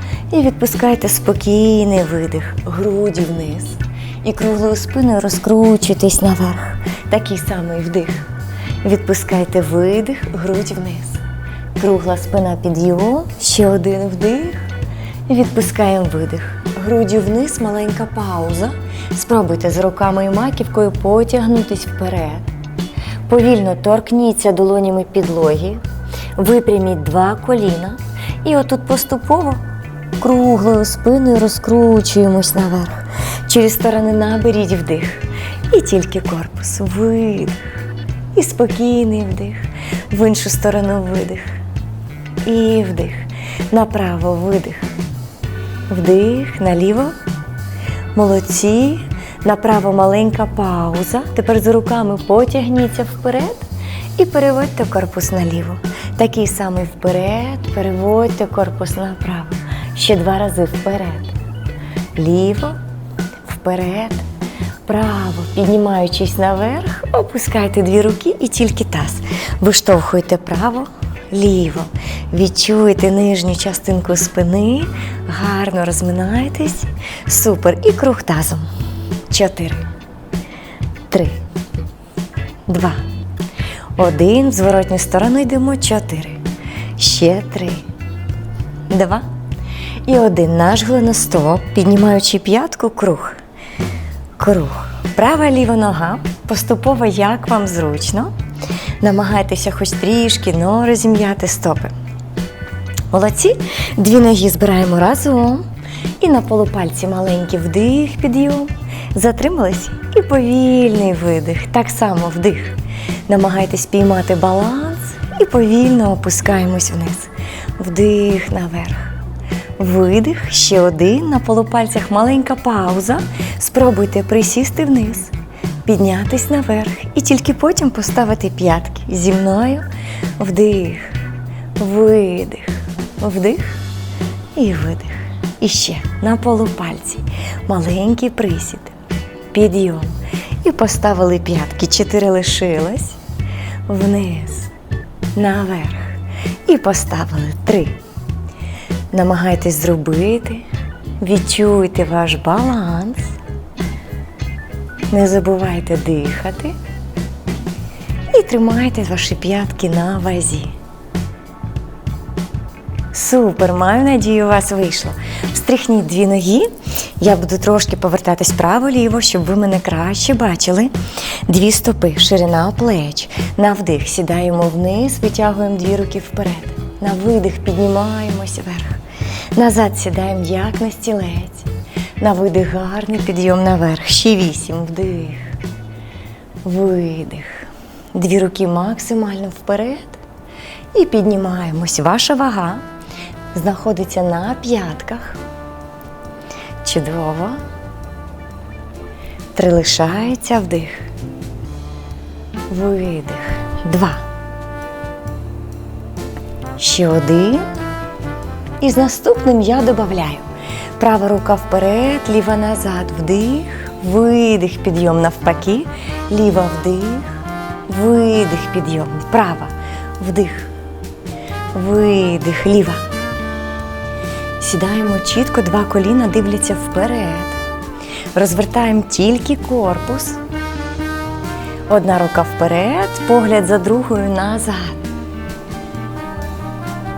і відпускайте спокійний видих, груді вниз. І круглою спиною розкручуйтесь наверх. Такий самий вдих. Відпускайте видих, грудь вниз. Кругла спина підйом, ще один вдих. Відпускаємо видих. Груддю вниз, маленька пауза. Спробуйте з руками і маківкою потягнутись вперед. Повільно торкніться долонями підлоги, випряміть два коліна. І отут поступово круглою спиною розкручуємось наверх. Через сторони наберіть вдих. І тільки корпус. Видих. І спокійний вдих. В іншу сторону видих. І вдих. Направо видих. Вдих, наліво. Молодці. Направо маленька пауза. Тепер з руками потягніться вперед і переводьте корпус наліво. Такий самий вперед, переводьте корпус направо. Ще два рази вперед. Ліво, вперед, право. Піднімаючись наверх, опускайте дві руки і тільки таз. Виштовхуйте право, ліво. Відчуйте нижню частинку спини, гарно розминайтесь. Супер. І круг тазом. Чотири. Три. Два. Один. Зворотню сторону йдемо. Чотири. Ще три. Два. І один. Наш глиностоп, піднімаючи п'ятку, круг. Круг. Права ліва нога. Поступово, як вам зручно. Намагайтеся хоч трішки, но розім'яти стопи. Молодці. Дві ноги збираємо разом. І на полупальці маленький вдих, підйом. Затримались і повільний видих. Так само вдих. Намагайтесь піймати баланс і повільно опускаємось вниз. Вдих наверх. Видих, ще один. На полупальцях маленька пауза. Спробуйте присісти вниз, піднятись наверх і тільки потім поставити п'ятки. Зі мною вдих, видих, вдих і видих. І ще на полупальці. Маленький присід. Підйом. І поставили п'ятки. Чотири лишилось. Вниз. Наверх. І поставили три. Намагайтесь зробити. Відчуйте ваш баланс. Не забувайте дихати. І тримайте ваші п'ятки на вазі. Супер, маю надію, у вас вийшло. Встряхніть дві ноги. Я буду трошки повертатись вправо-ліво, щоб ви мене краще бачили. Дві стопи, ширина плеч. На вдих сідаємо вниз, витягуємо дві руки вперед. На видих піднімаємось вверх. Назад сідаємо як на стілець. На видих гарний підйом наверх. Ще вісім. Вдих. Видих. Дві руки максимально вперед. І піднімаємось. Ваша вага знаходиться на п'ятках. Чудово. Три лишається вдих. Видих. Два. Ще один. І з наступним я додаю. Права рука вперед, ліва назад, вдих, видих, підйом навпаки, ліва вдих, видих, підйом, права, вдих, видих, ліва. Сідаємо чітко, два коліна дивляться вперед. Розвертаємо тільки корпус. Одна рука вперед, погляд за другою назад.